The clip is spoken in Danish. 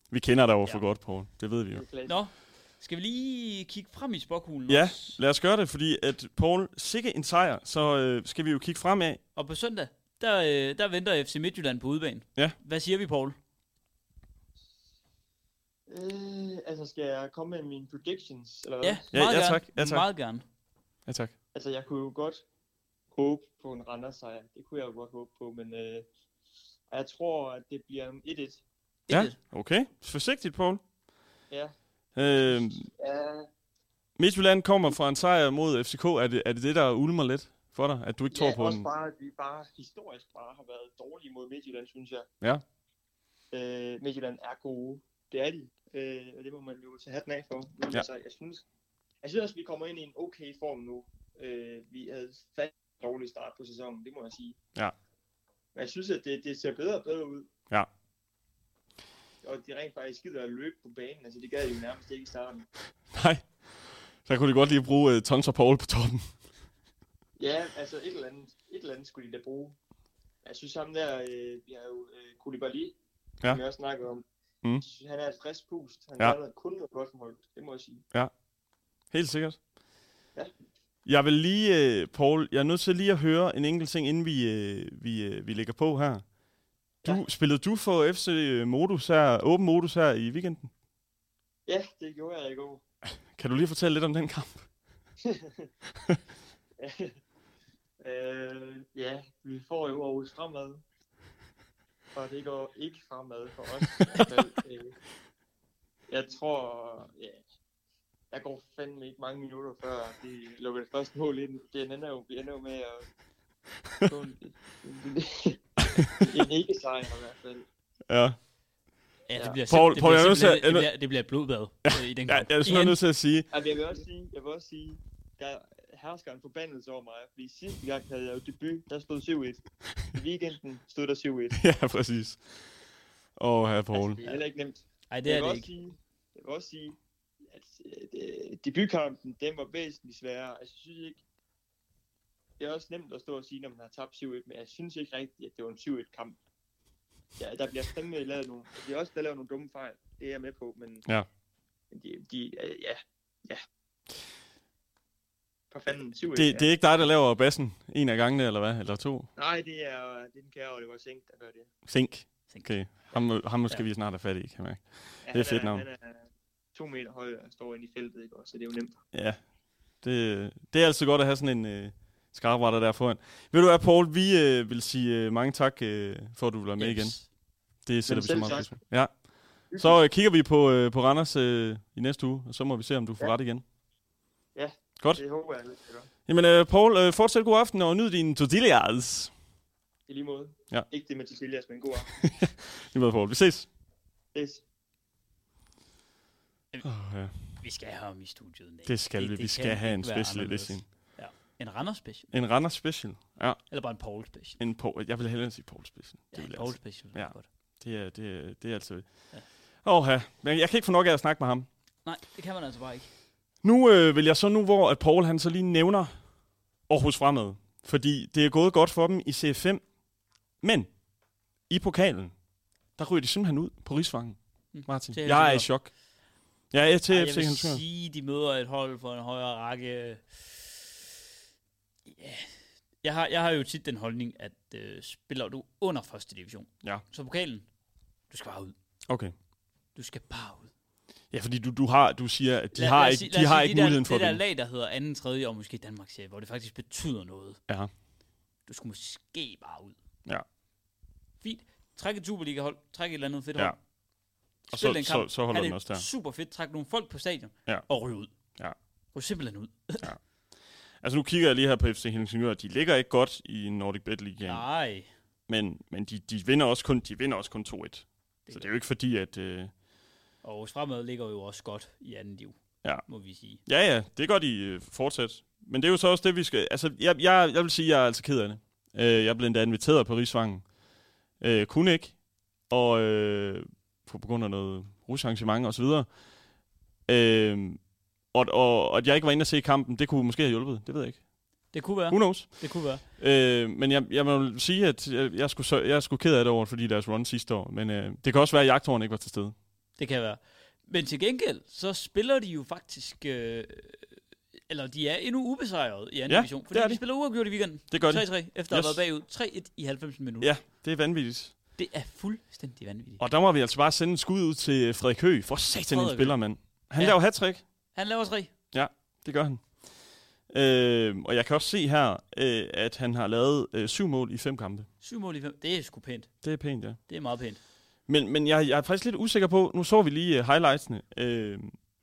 Vi kender dig jo for Ja. godt, Paul. Det ved vi jo. Det er klasse. Nå, skal vi lige kigge frem i spokhulen? Ja, også? lad os gøre det, fordi at Paul, sikke en sejr, så øh, skal vi jo kigge fremad. Og på søndag, der, øh, der venter FC Midtjylland på udebane. Ja. Hvad siger vi, Poul? Øh, altså, skal jeg komme med mine predictions, eller hvad? Ja, Ja, meget ja, gerne. tak. Ja, tak. Meget gerne. Ja, tak. Altså, jeg kunne jo godt håbe på en Randers sejr. Det kunne jeg jo godt håbe på, men øh, jeg tror, at det bliver en 1-1. Ja, okay. Forsigtigt, Paul. Ja, Øh, ja Midtjylland kommer fra en sejr mod FCK. Er det, er det det, der ulmer lidt for dig? At du ikke tror ja, på også den? bare, at vi bare historisk bare har været dårlige mod Midtjylland, synes jeg. Ja. Øh, Midtjylland er gode. Det er de. Øh, og det må man jo tage hatten af for. Men Ja. ja. altså, jeg synes, jeg synes også, vi kommer ind i en okay form nu. Øh, vi havde fat en dårlig start på sæsonen, det må jeg sige. Ja. Men jeg synes, at det, det ser bedre og bedre ud. Ja. Og de rent faktisk gider at løbe på banen. Altså, det gad de jo nærmest ikke i starten. Nej. Der kunne de godt lige bruge uh, Tons og Paul på toppen. Ja, altså et eller andet, et eller andet skulle de da bruge. Jeg synes ham der, øh, vi har jo øh, Koulibaly, Ja. ja. som jeg også snakkede om. Mm. Jeg Synes, han er et frisk pust. Han Ja. ja. har kun noget godt forhold, det må jeg sige. Helt sikkert. Ja. Jeg vil lige, uh, Paul, jeg er nødt til lige at høre en enkelt ting, inden vi, uh, vi, uh, vi lægger på her. Du, Ja. Spillede du for FC Modus her, Åben Modus her i weekenden? Ja, det gjorde jeg i går. Kan du lige fortælle lidt om den kamp? øh, ja, vi får jo Aarhus fremad. Og det går ikke fremad for os. i hvert fald. Øh, jeg tror, ja, der går fandme ikke mange minutter, før de lukker det første mål ind. Det ender jo, vi ender jo med at få en, en, en ikke-sejr i hvert fald. Ja. Ja, det Ja. bliver, Paul- sim- det bliver Paul, jeg er nødt til at- simpelthen- det, bliver, det bliver et blodbad øh, i den Ja, kamp. jeg er Igen. simpelthen nødt til at sige, Jamen, jeg vil også sige, jeg vil også sige, der hersker en forbandelse over mig, fordi sidste gang havde jeg jo debut, der stod 7-1. I weekenden stod der 7-1. ja, præcis. Åh, her Paul. Altså, Det er heller ikke nemt. Ej, det jeg er vil det også ikke. Sige, jeg vil også sige, at øh, det- debutkampen, den var væsentligt sværere. Altså, jeg synes ikke, det er også nemt at stå og sige, når man har tabt 7-1, men jeg synes ikke rigtigt, at det var en 7-1-kamp. Ja, der bliver fandme lavet nogle, de har også der lavet nogle dumme fejl, det er jeg med på, men, Ja. men de, de øh, ja, ja. For fanden, 7-1. Det, ja. det er ikke dig, der laver bassen en af gangene, eller hvad? Eller to? Nej, det er, øh, det er den kære Oliver Sink, der gør det. Think. Think. Okay. Ham, ham skal vi snart have fat i, kan jeg mærke. Ja, Det er fedt navn. han er, han er to meter høj og står inde i feltet, ikke? også, så det er jo nemt. Ja. Det, det er altid godt at have sådan en øh, skarpretter der foran. Ved du hvad, Paul? Vi øh, vil sige øh, mange tak, øh, for at du vil være med Yes. igen. Det sætter vi så selv meget tak. pris på. Ja. Så øh, kigger vi på, øh, på Randers øh, i næste uge, og så må vi se, om du får Ja. ret igen. Godt. Det håber jeg, at det gør. Jamen, øh, Paul, øh, fortsæt god aften, og nyd dine tortillas. I lige måde. Ja. Ikke det med Cecilias, men god aften. Lige måde, Paul. Vi ses. Yes. Oh, ja. Vi skal have ham i studiet. en dag. Det skal vi. Vi kan skal have en ikke være special anderledes. edition. Ja. En Randers special. En Randers special. Ja, Eller bare en Paul special. en Paul. Jeg vil hellere sige Paul special. Ja, vil en jeg Paul altså. special. Ja. Ja. Godt. Det er, det, er, det er altid. Ja. Åh, ja. Men jeg kan ikke få nok af at snakke med ham. Nej, det kan man altså bare ikke. Nu øh, vil jeg så nu, hvor at Paul han så lige nævner Aarhus Fremad, fordi det er gået godt for dem i CF5, men i pokalen, der ryger de simpelthen ud på rigsfangen, Mm. Martin. Til Jeg er i Helsingør. chok. Jeg er til Ej, jeg FC vil Helsingør. sige, de møder et hold for en højere række. Ja. Jeg har, jeg har jo tit den holdning, at øh, spiller du under første division, Ja. så pokalen, du skal bare ud. Okay. Du skal bare ud. Ja, fordi du, du, har, du siger, at de Lad- har lad os ikke, sige- de lad os har sige, ikke det muligheden der, for at Det der vinde. lag, der hedder anden, tredje og måske Danmarks serie, hvor det faktisk betyder noget. Ja. Du skulle måske bare ud. Ja. Fint. Træk et Superliga-hold. Træk et eller andet fedt Ja. hold. Spil Og så- den kamp. så- så holder Ha' den det også der. Super fedt. Træk nogle folk på stadion. Ja. Og ryg ud. Ja. Ryg simpelthen ud. Altså nu kigger jeg lige her på FC Helsingør. De ligger ikke godt i Nordic Bet League, ja. Nej. men, men de, de, vinder også kun, de vinder også kun 2-1. Så det er jo ikke fordi, at... Øh, Og fremad ligger jo også godt i anden div. Ja. Må vi sige. Ja, ja, det gør de øh, fortsat. Men det er jo så også det, vi skal... Altså, jeg, jeg, jeg vil sige, at jeg er altså ked af det. Øh, jeg blev endda inviteret på Rigsvangen. Øh, kunne ikke. Og øh, på på grund af noget rusarrangement og så videre. Øh, og, og, og at jeg ikke var inde og se kampen, det kunne måske have hjulpet. Det ved jeg ikke. Det kunne være. Who knows? Det kunne være. Øh, men jeg, jeg må sige, at jeg, jeg, skulle, så, jeg skulle ked af det over, fordi deres run sidste år. Men øh, det kan også være, at jagthåren ikke var til stede. Det kan være. Men til gengæld, så spiller de jo faktisk... Øh, eller de er endnu ubesejret i anden Ja, division. Fordi det er de de. spiller uafgjort i weekenden. Det gør de. 3-3, efter at Yes. have været bagud. 3-1 i 90 minutter. Ja, det er vanvittigt. Det er fuldstændig vanvittigt. Og der må vi altså bare sende en skud ud til Frederik Høgh. For satan en Frederik Høgh. spiller, mand. Han ja. Ja. laver hat Han laver tre. Det gør han. Øh, og jeg kan også se her, øh, at han har lavet øh, syv mål i fem kampe. Syv mål i fem. Det er sgu pænt. Det er pænt, ja. Det er meget pænt. Men, men jeg, jeg er faktisk lidt usikker på, nu så vi lige uh, highlightsene. Øh,